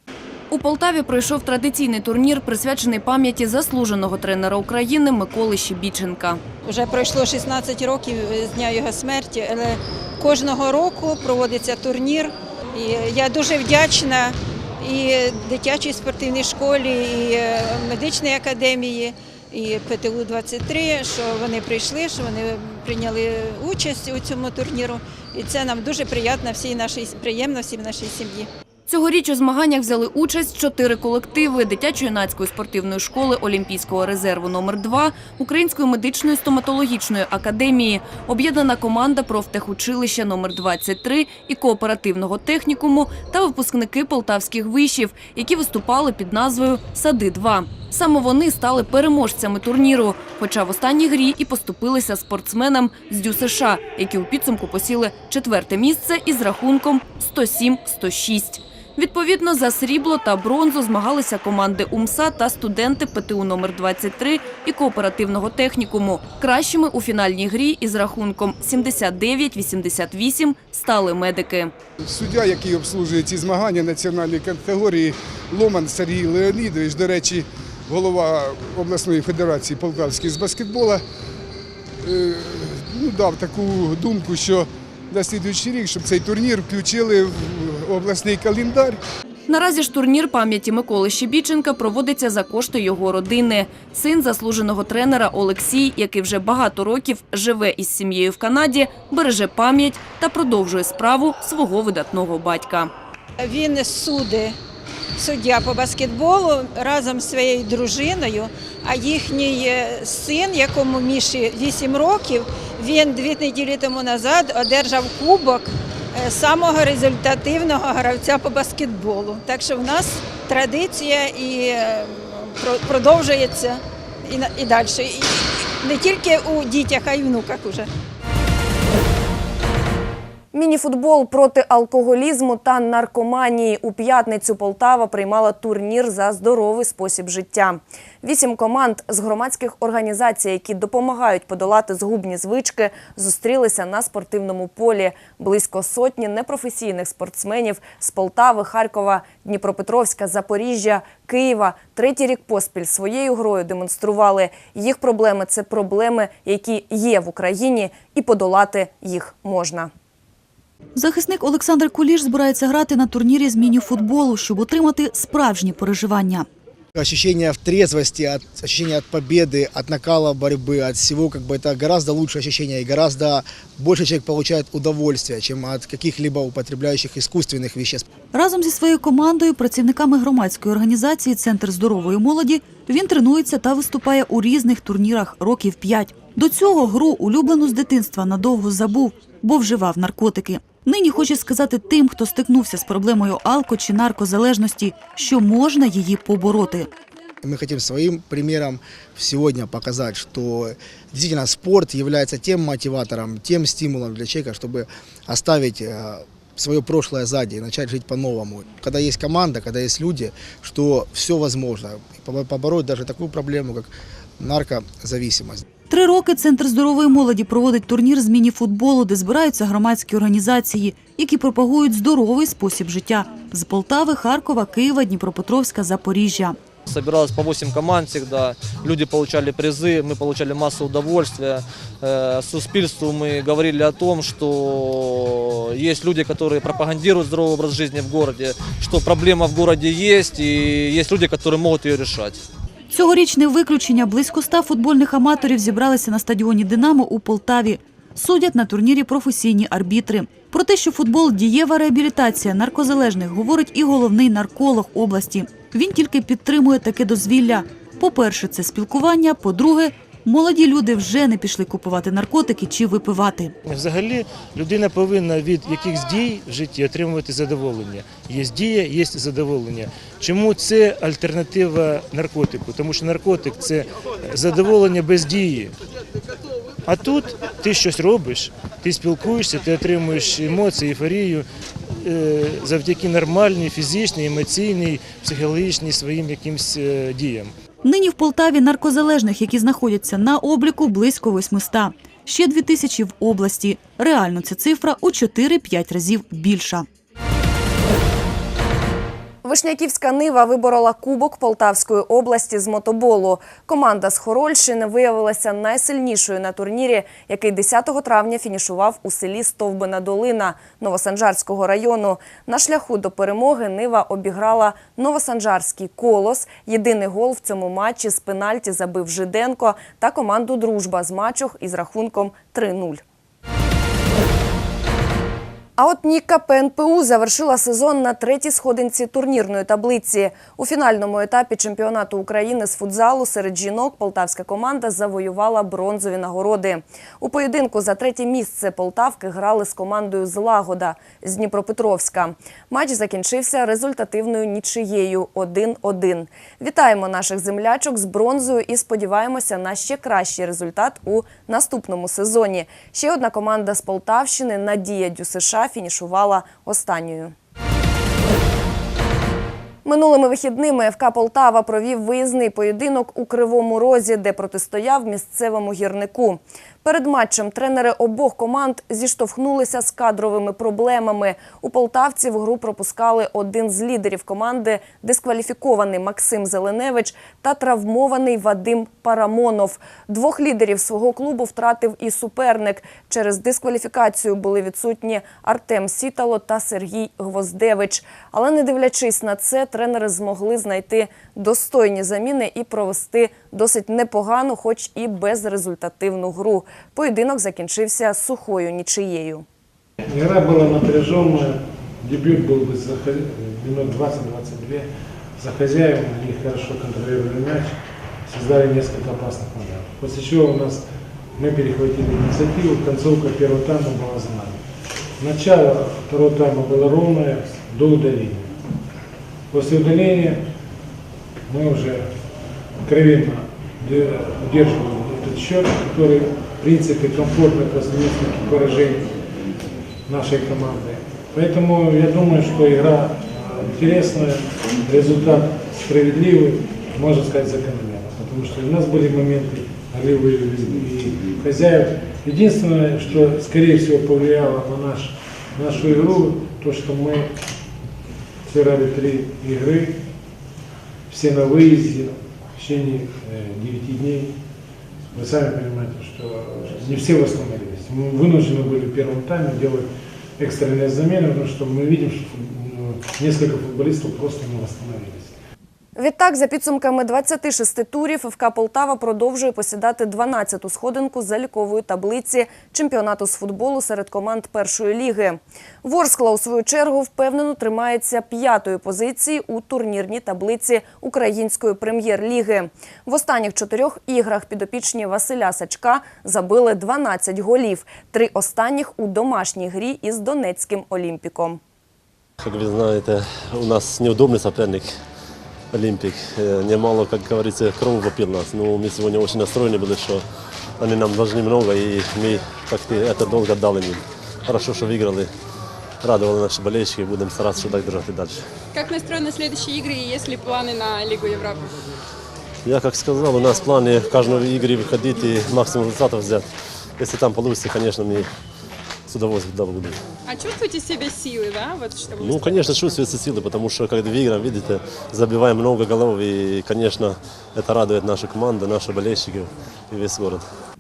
У Полтаві пройшов традиційний турнір, присвячений пам'яті заслуженого тренера України Миколи Щебіченка. Вже пройшло 16 років з дня його смерті, але кожного року проводиться турнір. І я дуже вдячна і дитячій спортивній школі, і е, медичній академії, і ПТУ 23 що вони прийшли, що вони прийняли участь у цьому турніру. І це нам дуже приємно всій нашій приємно всій нашій сім'ї. Цьогоріч у змаганнях взяли участь чотири колективи дитячо-юнацької спортивної школи Олімпійського резерву номер 2 Української медичної стоматологічної академії, об'єднана команда профтехучилища номер 23 і кооперативного технікуму та випускники полтавських вишів, які виступали під назвою Сади 2 Саме вони стали переможцями турніру, хоча в останній грі і поступилися спортсменам з ДЮ США, які у підсумку посіли четверте місце із рахунком 107-106. Відповідно, за срібло та бронзу змагалися команди УМСА та студенти ПТУ номер 23 і кооперативного технікуму. Кращими у фінальній грі із рахунком 79-88 стали медики. Суддя, який обслужує ці змагання національної категорії, Ломан Сергій Леонідович, до речі, голова обласної федерації Полтавської з баскетбола, е, ну, дав таку думку, що на слідуючий рік, щоб цей турнір включили в обласний календар. Наразі ж турнір пам'яті Миколи Щебіченка проводиться за кошти його родини. Син заслуженого тренера Олексій, який вже багато років живе із сім'єю в Канаді, береже пам'ять та продовжує справу свого видатного батька. Він суди, суддя по баскетболу разом з своєю дружиною, а їхній е, син, якому Міші 8 років, він дві неділі тому назад одержав кубок самого результативного гравця по баскетболу. Так що в нас традиція і е, продовжується і далі. І не тільки у дітях, а й внуках уже. Мініфутбол проти алкоголізму та наркоманії у п'ятницю Полтава приймала турнір за здоровий спосіб життя. Вісім команд з громадських організацій, які допомагають подолати згубні звички, зустрілися на спортивному полі. Близько сотні непрофесійних спортсменів з Полтави, Харкова, Дніпропетровська, Запоріжжя, Києва третій рік поспіль своєю грою демонстрували їх проблеми. Це проблеми, які є в Україні, і подолати їх можна. Захисник Олександр Куліш збирається грати на турнірі з міні-футболу, щоб отримати справжні переживання. Ощущение в трезвости, от, ощущение от победы, от накала борьбы, от всего, как бы это гораздо лучшее ощущение и гораздо больше человек получает удовольствия, чем от каких-либо употребляющих искусственных веществ. Разом зі своєю командою, працівниками громадської організації Центр здорової молоді він тренується та виступає у різних турнірах років п'ять. До цього гру улюблену з дитинства надовго забув, бо вживав наркотики. Нині хоче сказати тим, хто стикнувся з проблемою алко чи наркозалежності, що можна її побороти. Ми хочемо своїм приміром сьогодні показати, що дійсно спорт є тим мотиватором, тим стимулом для чоловіка, щоб залишити э, своє прошлое сзади і почати жити по-новому. коли є команда, когда є люди, що все возможно. побороти навіть таку проблему, як наркозависимость. Три роки центр здорової молоді проводить турнір з мініфутболу, де збираються громадські організації, які пропагують здоровий спосіб життя з Полтави, Харкова, Києва, Дніпропетровська, Запоріжжя. Собиралось по 8 команд всегда, люди получали призы, мы получали массу удовольствия. Э, Суспильству мы говорили о том, что есть люди, которые пропагандируют здоровый образ жизни в городе, что проблема в городе есть, и есть люди, которые могут ее решать. Цьогорічне виключення близько ста футбольних аматорів зібралися на стадіоні Динамо у Полтаві. Судять на турнірі професійні арбітри. Про те, що футбол дієва реабілітація наркозалежних, говорить і головний нарколог області. Він тільки підтримує таке дозвілля. По-перше, це спілкування. По-друге, молоді люди вже не пішли купувати наркотики чи випивати. Взагалі людина повинна від якихось дій в житті отримувати задоволення. Є дія, є задоволення. Чому це альтернатива наркотику? Тому що наркотик це задоволення без дії. А тут ти щось робиш, ти спілкуєшся, ти отримуєш емоції, ейфорію е, завдяки нормальній фізичній, емоційній, психологічній своїм якимсь е, діям. Нині в Полтаві наркозалежних, які знаходяться на обліку, близько 800. Ще 2 тисячі в області. Реально ця цифра у 4-5 разів більша. Вишняківська нива виборола кубок Полтавської області з мотоболу. Команда з Хорольщини виявилася найсильнішою на турнірі, який 10 травня фінішував у селі Стовбина Долина Новосанжарського району. На шляху до перемоги Нива обіграла Новосанжарський колос. Єдиний гол в цьому матчі з пенальті забив Жиденко та команду Дружба з Мачух із рахунком 3-0. А от Ніка ПНПУ завершила сезон на третій сходинці турнірної таблиці. У фінальному етапі чемпіонату України з футзалу серед жінок полтавська команда завоювала бронзові нагороди. У поєдинку за третє місце Полтавки грали з командою Злагода з Дніпропетровська. Матч закінчився результативною нічиєю 1-1. Вітаємо наших землячок з бронзою і сподіваємося на ще кращий результат у наступному сезоні. Ще одна команда з Полтавщини Надія Фінішувала останньою. Минулими вихідними ФК Полтава провів виїзний поєдинок у Кривому Розі, де протистояв місцевому гірнику. Перед матчем тренери обох команд зіштовхнулися з кадровими проблемами. У полтавців гру пропускали один з лідерів команди, дискваліфікований Максим Зеленевич та травмований Вадим Парамонов. Двох лідерів свого клубу втратив і суперник. Через дискваліфікацію були відсутні Артем Сітало та Сергій Гвоздевич. Але не дивлячись на це, тренери змогли знайти достойні заміни і провести досить непогану, хоч і безрезультативну гру. Поєдинок закінчився сухою нічиєю. Гра була напряжена, дебют був минут 20-22. За хозяевом они хорошо контролировали мяч, создали несколько опасных моментов. После чего у нас мы перехватили ініціативу, концовка первого тайма была за нами. Начало второго тайма было ровное до удаления. После удаления мы уже откровенно удерживали этот счет, который комфортно после нескольких поражений нашей команды. Поэтому я думаю, что игра э, интересная, результат справедливый, можно сказать закономерно. Потому что у нас были моменты голевые и хозяев. Единственное, что скорее всего повлияло на наш, нашу игру, то, что мы сыграли три игры, все на выезде в течение э, 9 дней. Вы сами понимаете, что не все восстановились. Мы вынуждены были в первом тайме делать экстренные замены, потому что мы видим, что э, несколько футболистов просто не восстановились. Відтак, за підсумками 26 турів, ФК Полтава продовжує посідати 12-ту сходинку залікової таблиці чемпіонату з футболу серед команд першої ліги. Ворскла, у свою чергу, впевнено тримається п'ятої позиції у турнірній таблиці української прем'єр-ліги. В останніх чотирьох іграх підопічні Василя Сачка забили 12 голів. Три останніх у домашній грі із Донецьким Олімпіком. Как вы знаете, у нас неудобный соперник Олимпик. Немало, как говорится, кровь попил нас. Но мы сегодня очень настроены были, что они нам должны много, и мы как-то это долго дали им. Хорошо, что выиграли. Радовали наши болельщики, будем стараться что так держать и дальше. Как настроены следующие игры и есть ли планы на Лигу Европы? Я, как сказал, у нас в плане в каждой игре выходить и максимум результатов взять. Если там получится, конечно, мы с удовольствием дал бы. А чувствуете себе силы, да? Вот, чтобы Ну, конечно, чувствуется силы, потому что когда выиграем, видите, забиваем много голов, и, конечно, это радует нашу команду, наши болельщики и весь город.